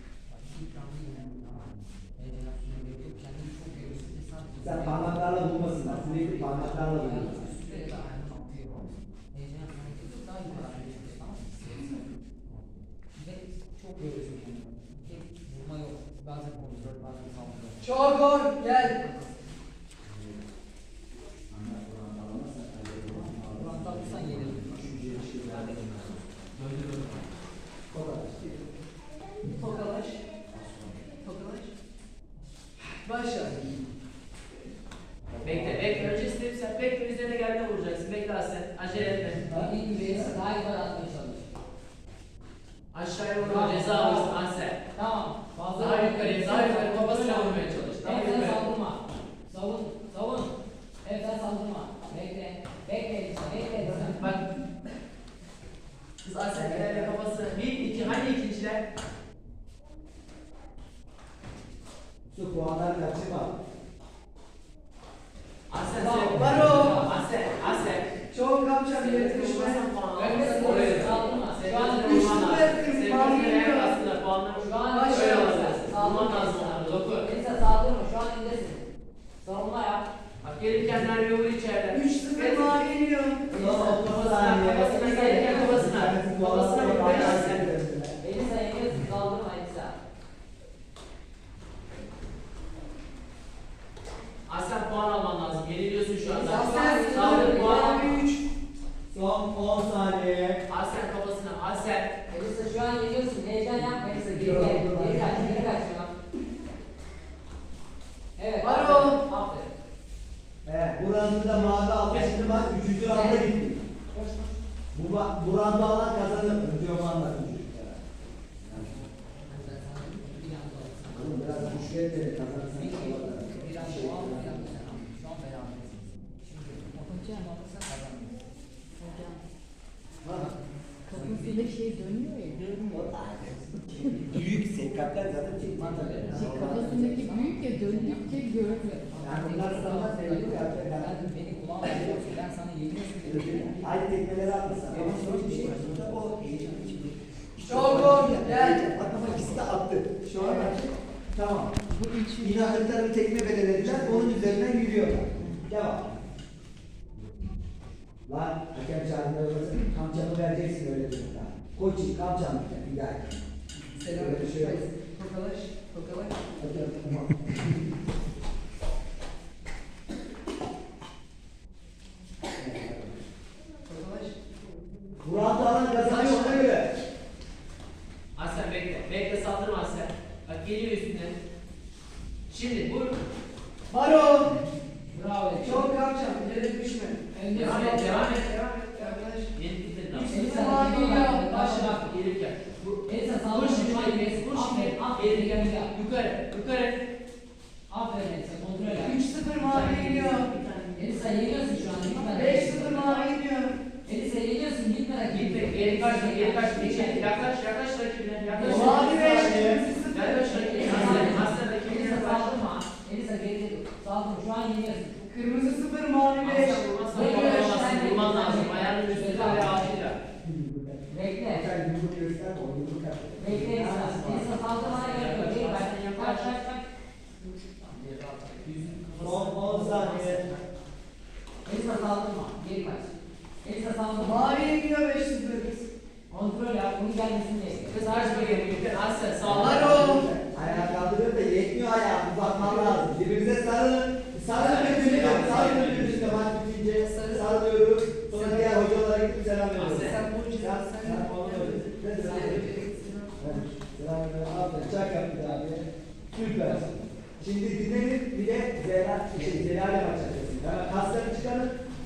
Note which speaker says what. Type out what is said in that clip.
Speaker 1: Sen parmaklarla vurmasın. bak. Sürekli parmaklarla vurmasın.
Speaker 2: Çok yoruyorsun kendini. Tek vurma yok. Bazen kontrol, bazen saldırı.
Speaker 3: Kong. Gel.
Speaker 1: Kur'an
Speaker 2: tatlısan gelir.
Speaker 1: Bir şey.
Speaker 3: Tokalaş. Tokalaş. Başla.
Speaker 4: Bekle. Bekle. Önce isteyip sen bekle. Üzerine geldi vuracaksın. Bekle Aslen. Acele etme.
Speaker 2: Dediğim gibi Elisa daha yukarı atmaya çalış.
Speaker 4: Aşağıya vurma. Ceza alırsın Aslen.
Speaker 2: Tamam. Fazla
Speaker 4: Daha yukarıya. Daha yukarı. Kafasına vurmaya çalış. Daha
Speaker 2: Evet
Speaker 4: yukarı.
Speaker 2: saldırma. Savun. Savun. Evet sen saldırma. Bekle. Bekle Elisa. Bekle.
Speaker 4: Bak. Kız Aslen ilerle kafasına. Bir, iki. Hangi ikinciler?
Speaker 1: Su puanlar kaçırma.
Speaker 4: Aslen
Speaker 2: Tamam.
Speaker 4: sen.
Speaker 3: Baro.
Speaker 4: Aslen. Aslen.
Speaker 3: Chong Kamçak yere düşme.
Speaker 2: Önce
Speaker 4: Oraya.
Speaker 2: saldırma. Şu an
Speaker 4: Sevgili
Speaker 3: üç
Speaker 4: vurman
Speaker 3: sıfır
Speaker 4: lazım.
Speaker 3: kırk,
Speaker 4: Sevgili
Speaker 3: mavi
Speaker 4: vurman
Speaker 3: geliyor.
Speaker 4: aslında puanlar
Speaker 2: Şu an
Speaker 3: Başla.
Speaker 4: Öyle
Speaker 2: Elisa,
Speaker 4: alacaksın. Vurman
Speaker 2: saldırma.
Speaker 4: lazım onları. Doku.
Speaker 2: Elisa saldırma. Şu an indesin. Savunma yap.
Speaker 4: Bak gelirken Merve vur içeriden.
Speaker 3: 3-0 mavi geliyor.
Speaker 1: Son 30
Speaker 4: Kafasına,
Speaker 1: saniye.
Speaker 4: kafasına gelirken kafasına. Kafasına vur. Bekle Aslen.
Speaker 2: Elisa indesin. Saldırma Elisa.
Speaker 4: Aslen puan alman lazım. Yeniliyorsun şu anda.
Speaker 3: Aslen
Speaker 4: Saldır
Speaker 3: 0
Speaker 4: puan al.
Speaker 3: mavi 3.
Speaker 1: Son 10 saniye.
Speaker 4: Aslen kafasına. Aslen.
Speaker 2: Elisa şu an yeniyorsun. Heyecan yapma Elisa. Geri gel. Geri kaç. Geri kaç an. Evet.
Speaker 3: Bravo.
Speaker 2: aferin, Aferin.
Speaker 1: Evet, bu roundu da mavi aldı. Şimdi bak 3. rounda gitti.
Speaker 2: Koş koş.
Speaker 1: Bu, bu roundu alan kazanır.
Speaker 2: Alsın.
Speaker 1: Oğlum biraz güçlü et kazanırsan
Speaker 2: Bir
Speaker 1: olur.
Speaker 2: bir anda o al, bir anda sen al. Şu an berabersiniz. Şimdi hocam alırsa kazanıyorsun.
Speaker 5: Hocam
Speaker 1: Ha.
Speaker 5: kafasında şey dönüyor ya görmüyor.
Speaker 1: Sekatler zaten.
Speaker 5: Şey, kafasındaki büyük ya döndükçe görmüyor.
Speaker 1: Yani bunlar standart sevgili ya.
Speaker 2: Ben beni veriyorsun. Ben sana yeniyorsun dedim.
Speaker 1: Aynı tekmeleri atmışsın. Ama sonuç bir şey var. O heyecanı içinde.
Speaker 3: Gol, gel.
Speaker 1: Bak ama ikisi de attı. Şu an açık. Tamam.
Speaker 5: Bu üç
Speaker 1: İnandıkları bir tekme belirlediler. Onun üzerinden yürüyorlar. Devam. Lan hakem çağırında olmasın. Kamçanı vereceksin öyle durumda. Koçi kamçan bir gel. Murat alan kazanıyor ona göre.
Speaker 4: Aslen bekle. Bekle saldırma Aslen. Bak geliyor üstüne. Şimdi vur.
Speaker 3: Baro.
Speaker 2: Bravo.
Speaker 3: Çok kapacağım. İleri düşme.
Speaker 4: Devam et, devam et.
Speaker 3: Devam et. Arkadaş.
Speaker 4: Yeni bitirdin abi.
Speaker 2: Elif
Speaker 3: Elif
Speaker 2: sen
Speaker 3: abi
Speaker 2: geliyor.
Speaker 3: geliyor.
Speaker 2: Başla bak.
Speaker 4: Gelirken. Vur.
Speaker 2: Elif sen
Speaker 4: Vur
Speaker 2: saldırma.
Speaker 4: şimdi.
Speaker 2: Şu an
Speaker 4: Vur
Speaker 2: ileri.
Speaker 4: şimdi.
Speaker 2: Aferin. Aferin.
Speaker 4: Geri
Speaker 2: Gel
Speaker 4: gel.
Speaker 2: gel.
Speaker 4: Yukarı. Yukarı.
Speaker 2: Aferin Elif sen kontrol et.
Speaker 3: 3-0 mavi geliyor.
Speaker 2: Elif sen yeniyorsun şu an. Gitmeden.
Speaker 3: 5-0 mavi geliyor.
Speaker 2: Elif sen yeniyorsun. Gitmeden.
Speaker 4: Gitme. Geri kaç. Geri kaç. İçeri. Yaklaş. Yaklaş rakibine. Yaklaş.
Speaker 3: Mavi 5.
Speaker 4: Yaklaş rakibine. Aslen. Aslen
Speaker 2: Elif
Speaker 4: rakibine
Speaker 2: sen
Speaker 4: yaklaş.
Speaker 2: saldırma. Elif sen geri dur. Saldırma. Şu an yeniyorsun.
Speaker 3: Kırmızı 0 mavi 5.
Speaker 4: Yapamazsın. Vurman lazım. Ayağının üstünde ve altıyla.
Speaker 2: Bekle. Bekle sen. Elif sen saldırmana gerek yok. Geri kaç. Kaç kaç.
Speaker 1: Son 10 saniye.
Speaker 2: Elif sen saldırma. Geri kaç. Elif sen saldırma.
Speaker 3: Mavi geliyor 5-0.
Speaker 2: Kontrol yap. Bunun gelmesini bekle.
Speaker 4: Kız açma gerekiyor. Aslen sağlam.
Speaker 3: Baro.
Speaker 1: Ayağa kaldırıyor da yetmiyor ayağa. Uzatman lazım. Birbirinize sarılın. Sarılın birbirine. Sarılın birbirine. Maç bitince sarılıyoruz. Sonra diğer hocalara gidip selam veriyoruz.
Speaker 3: Sen bu
Speaker 1: Sen,
Speaker 3: sen-
Speaker 1: selam veriyorsun? Aferin. Çak yaptık abi. Süper. Şimdi dinlenin bir de Zehra, şey, maç yapıyorsun. Hemen kaslarını çıkarın.